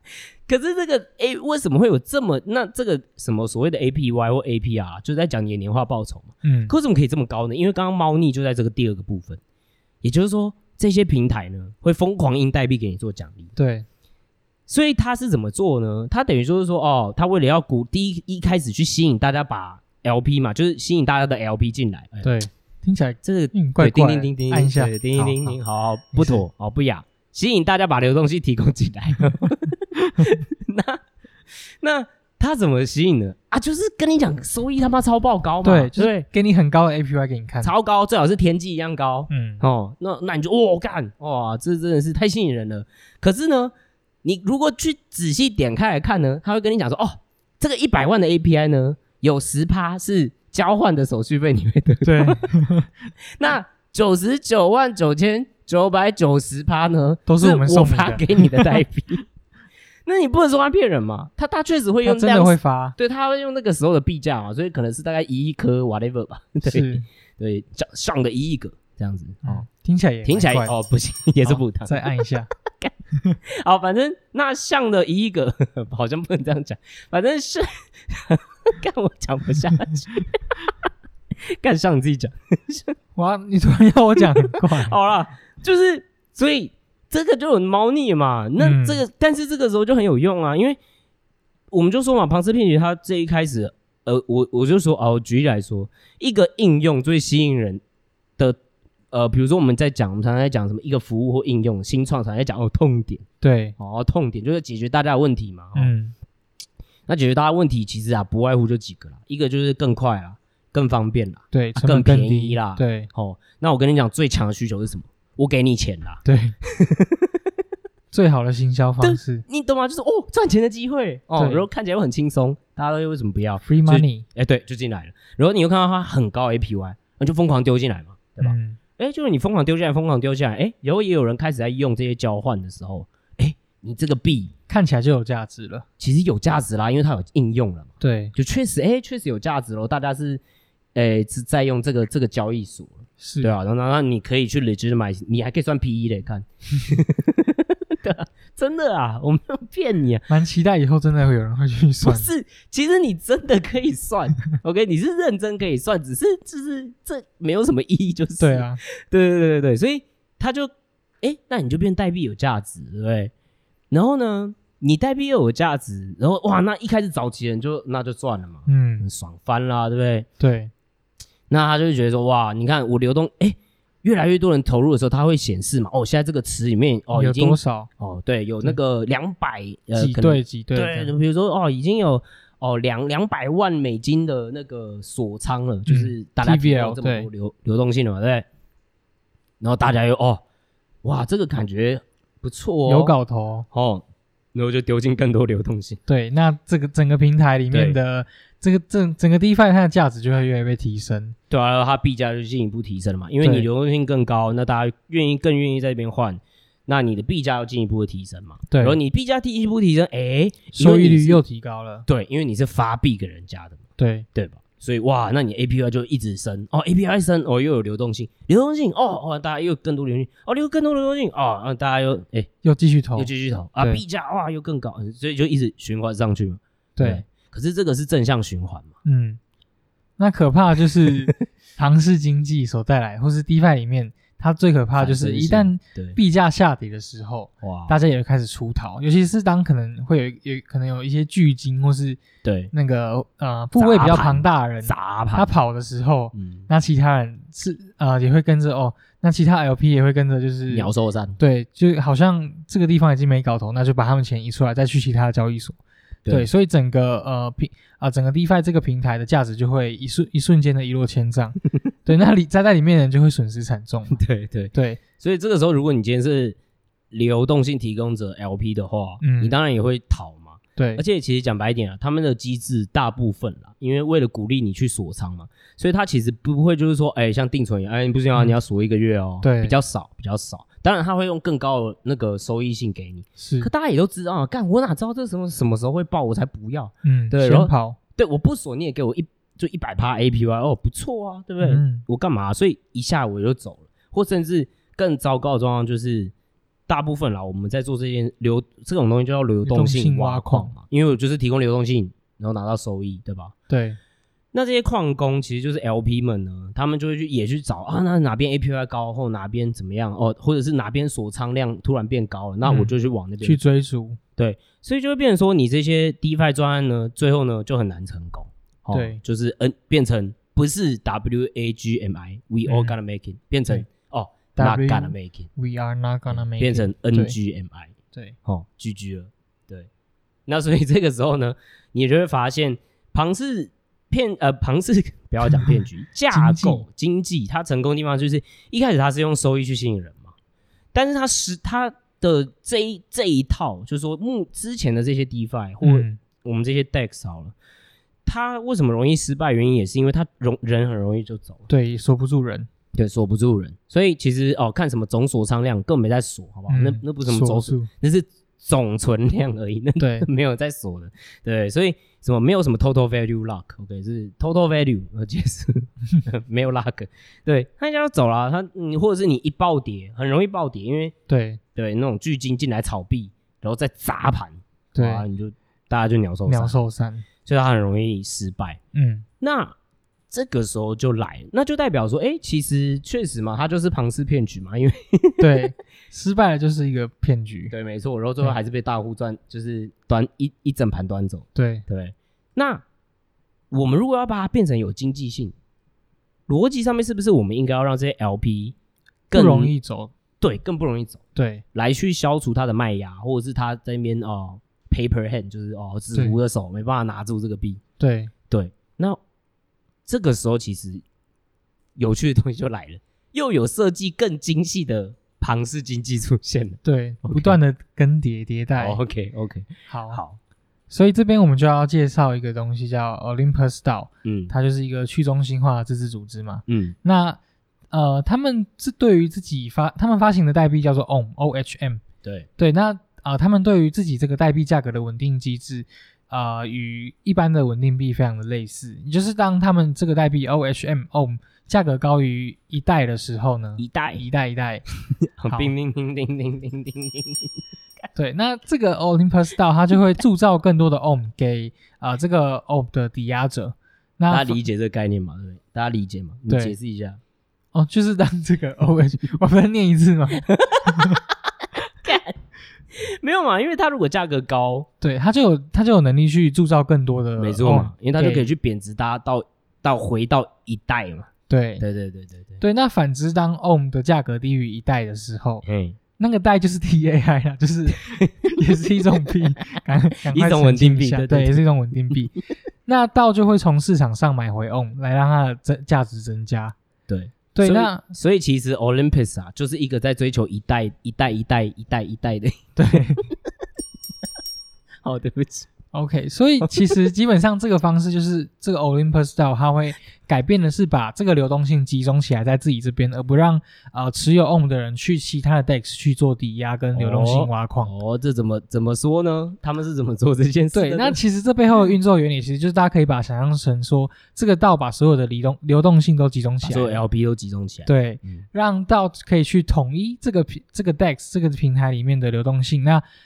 可是这个 A 为什么会有这么那这个什么所谓的 APY 或 APR，就是在讲你的年化报酬嘛？嗯，可为什么可以这么高呢？因为刚刚猫腻就在这个第二个部分，也就是说这些平台呢会疯狂印代币给你做奖励，对，所以它是怎么做呢？它等于就是说哦，它为了要鼓第一一开始去吸引大家把 LP 嘛，就是吸引大家的 LP 进来，哎对，听起来这个嗯怪对叮怪叮的，叮叮，按一下，对叮叮叮好，叮，好，好 不妥，好不雅，吸引大家把流动性提供进来。 那那他怎么吸引呢？啊，就是跟你讲，收益他妈超爆高嘛，对就是对，给你很高的 APY 给你看，超高，最好是天际一样高 嗯，哦。那那你就哦干哇，这真的是太吸引人了。可是呢，你如果去仔细点开来看呢，他会跟你讲说，哦，这个一百万的 API 呢，有十趴是交换的手续费，你会得对， 那九十九万九千九百九十趴呢，都是是我们我送你的发给你的代 币。那你不能说他骗人嘛？他他确实会他用这真样的子，会发，对，他会用那个时候的币价嘛，所以可能是大概一亿颗 whatever 吧，对是，对，上上个一亿个这样子哦哦，，听起来也听起来蛮怪的哦不行，也是好不烫。再按一下，好，反正那像的一亿个好像不能这样讲，反正是， 干我讲不下去， 干像你自己讲。，哇，你突然要我讲很怪 好啦，就是所以这个就有猫腻嘛。那嗯这个、但是这个时候就很有用啊，因为我们就说嘛，庞氏骗局它这一开始，呃，我我就说哦，举例来说，一个应用最吸引人的，呃，比如说我们在讲，我们常常在讲什么一个服务或应用新创，常常在讲哦痛点，对，哦痛点就是解决大家的问题嘛。哦嗯，那解决大家问题其实啊不外乎就几个啦，一个就是更快啦，更方便啦。对，啊成本更更便宜低啦对，哦，那我跟你讲，最强的需求是什么？我给你钱啦。 对，最好的行销方式你懂吗？就是哦，赚钱的机会哦，对然后看起来又很轻松，大家都会为什么不要？ ，free 所以 money，哎，对，就进来了。然后你又看到它很高 APY，那就疯狂丢进来嘛，对吧？嗯，哎、就是你疯狂丢进来，疯狂丢进来，哎，然后也有人开始在用这些交换的时候，哎，你这个币看起来就有价值了，其实有价值啦，因为它有应用了嘛，对，就确实，哎，确实有价值咯。大家是，哎，是在用这个这个交易所，是，对啊，然后然后你可以去累积买，你还可以算 PE 嘞， 看，对啊，真的啊，我没有骗你啊。蛮期待以后真的会有人会去不算，是，其实你真的可以算 ，OK，你是认真可以算，只是就是这没有什么意义，就是对，啊，对对对对对，所以他就，哎，那你就变代币有价值，对不对？然后呢，你代币又有价值，然后哇，那一开始早期人就那就算了嘛，嗯很，爽翻啦，对不对？对，那他就会觉得说，哇，你看我流动，哎，越来越多人投入的时候，它会显示嘛，哦，现在这个池里面哦已有经多少哦对，有那个两百呃几可能对几对这对，样，比如说哦，已经有哦两两百万美金的那个锁仓嗯了，就是大家 TVL 提到这么多对流流动性了嘛，对不对。然后大家又哦，哇，这个感觉不错哦，有搞头。哦，然后就丢进更多流动性。对，那这个整个平台里面对的这个整整个 DeFi 它的价值就会越来越提升。对啊，然后它币价就进一步提升了嘛，因为你对流动性更高，那大家愿意更愿意在这边换，那你的币价要进一步的提升嘛。对然后你币价进一步提升，哎，因收为益你率是又提高了。对，因为你是发币给人家的嘛。对，对吧？所以哇，那你 API 就一直升哦，API 升哦，又有流动性，流动性哦哦，大家又有更多流动性哦，又有更多流动性哦，啊，大家又哎、又继续投又。继续投啊，对币价哇又更高，嗯所以就一直循环上去嘛。对，，可是这个是正向循环嘛？ 嗯，那可怕的就是庞氏经济所带来，或是 DeFi 里面它最可怕的就反是身一性旦对币价下跌的时候，哇，大家也会开始出逃，尤其是当可能会有有可能有一些巨鲸或是对那个呃部位比砸较盘庞大的人，砸盘，他跑的时候，嗯，那其他人是呃也会跟着哦，那其他 LP 也会跟着就是鸟兽散，对，就好像这个地方已经没搞头，那就把他们钱移出来，再去其他的交易所。对，所以整个呃平啊、整个 DeFi 这个平台的价值就会一瞬一瞬间的一落千 丈。对，那里在在里面的人就会损失惨重嘛。对 对， 对，所以这个时候，如果你今天是流动性提供者 LP 的话，嗯你当然也会逃嘛。对而，且其实讲白一点啊，他们的机制大部分啦，因为为了鼓励你去锁仓嘛，所以他其实不会就是说，哎、像定存一样，哎、你不行啊，嗯你要锁一个月哦，对比较少，比较少。当然他会用更高的那个收益性给你，是可，大家也都知道啊，干我哪知道这什么什么时候会爆，我才不要。嗯，对然后先跑，对，我不锁你也给我一就一百趴 APY，哦，不错啊，对不对？嗯我干嘛、所以一下我就走了，或甚至更糟糕的状况就是，大部分啦，我们在做这件流这种东西就叫流动流动性性挖挖矿矿嘛，因为我就是提供流动性，然后拿到收益，对吧？对，那这些矿工其实就是 LP 们呢，他们就会去也去找啊，那哪边 APY 高后哪边怎么样哦，或者是哪边锁仓量突然变高了，那我就嗯去往那边、去追逐，所以就会变成说，你这些 DeFi 专案呢，最后呢就很难成功。哦对就是 N 变成不是 W A G M I，We 嗯 all gonna make it，变成对哦，Not W- gonna make it， We are not gonna make it 变成 N G M I，对，哦，GG 了。对，那所以这个时候呢，你就会发现庞氏骗呃庞氏 不要讲骗局，架构经济它成功的地方就是一开始它是用收益去吸引人嘛，但是它是它的这一这一套，就是说目之前的这些 DeFi 或嗯，我们这些 DEX 好了，它为什么容易失败？原因也是因为它容人很容易就走了，对，锁不住人，对，锁不住人。所以其实哦，看什么总锁仓量更没在锁，好不好？那嗯那不是什么总锁锁，住，那是总存量而已，那对没有在锁的。对，所以什么没有什么 total value lock，OK，、是 total value，呃，解释 没有 lock。对，他要走了，他你或者是你一暴跌，很容易暴跌，因为 对对那种巨鲸进来炒币，然后再砸盘，对，哇你就大家就鸟兽鸟散，兽散，所以它很容易失败。嗯，那这个时候就来了，那就代表说，哎、其实确实嘛，它就是庞氏骗局嘛，因为对，失败了就是一个骗局，对，没错，然后最后还是被大户赚，就是端一一整盘端走，对， 对不对？那我们如果要把它变成有经济性，逻辑上面是不是我们应该要让这些 LP 不更容易走，对更不容易走，对，来去消除它的卖压，或者是它在那边哦 paper hand，就是哦纸糊的手没办法拿住这个币，对，对，那这个时候其实有趣的东西就来了，又有设计更精细的庞氏经济出现了。对， OK 不断的更迭迭代，哦 OK OK，好，好，所以这边我们就要介绍一个东西叫 Olympus DAO，嗯它就是一个去中心化的自治组织嘛。嗯那呃，他们是对于自己发，他们发行的代币叫做 OM O H M，对，对，那啊、呃他们对于自己这个代币价格的稳定机制，啊，与一般的稳定币非常的类似，也就是当他们这个代币 O H M OM 价格高于一代的时候呢，一代一代一代，好叮叮叮叮叮叮叮叮叮，对，那这个 Olympus DAO 它就会铸造更多的 OM 给啊、呃这个 OM 的抵押者。大那家理解这个概念嘛？啊对不对？大家理解嘛？你对解释一下。哦，就是当这个 OH，我们再念一次嘛。没有嘛？因为它如果价格高， 对，它就有它就有能力去铸造更多的 OM，没错嘛，哦因为它就可以给去贬值搭到到回到一代嘛。对对对对对对，对。那反之，当 OM 的价格低于一代的时候，嗯，那个代就是 TAI 啦，就是 也是一种币，赶赶快一种澄稳定清币下对对对，对也是一种稳定 币。那道就会从市场上买回 OM 来让它的增价值增加。对。对，所以那所以其实 Olympus 啊，就是一个在追求一代一代一代一代一代的。 对。哦，对不起。 OK，所以其实基本上这个方式就是 这个 Olympus DAO 它会改变的是把这个流动性集中起来在自己这边，而不让呃持有 OM 的人去其他的 DEX 去做抵押跟流动性挖矿。哦，这怎么怎么说呢？他们是怎么做这件事的对，呢？那其实这背后的运作原理其实就是大家可以把它想象成说，这个 DAO 把所有的流动流动性都集中把起所有来， LP 都集中起来。，对，啊嗯，让 DAO 可以去统一这个平这个 DEX 这个平台里面的流动性，那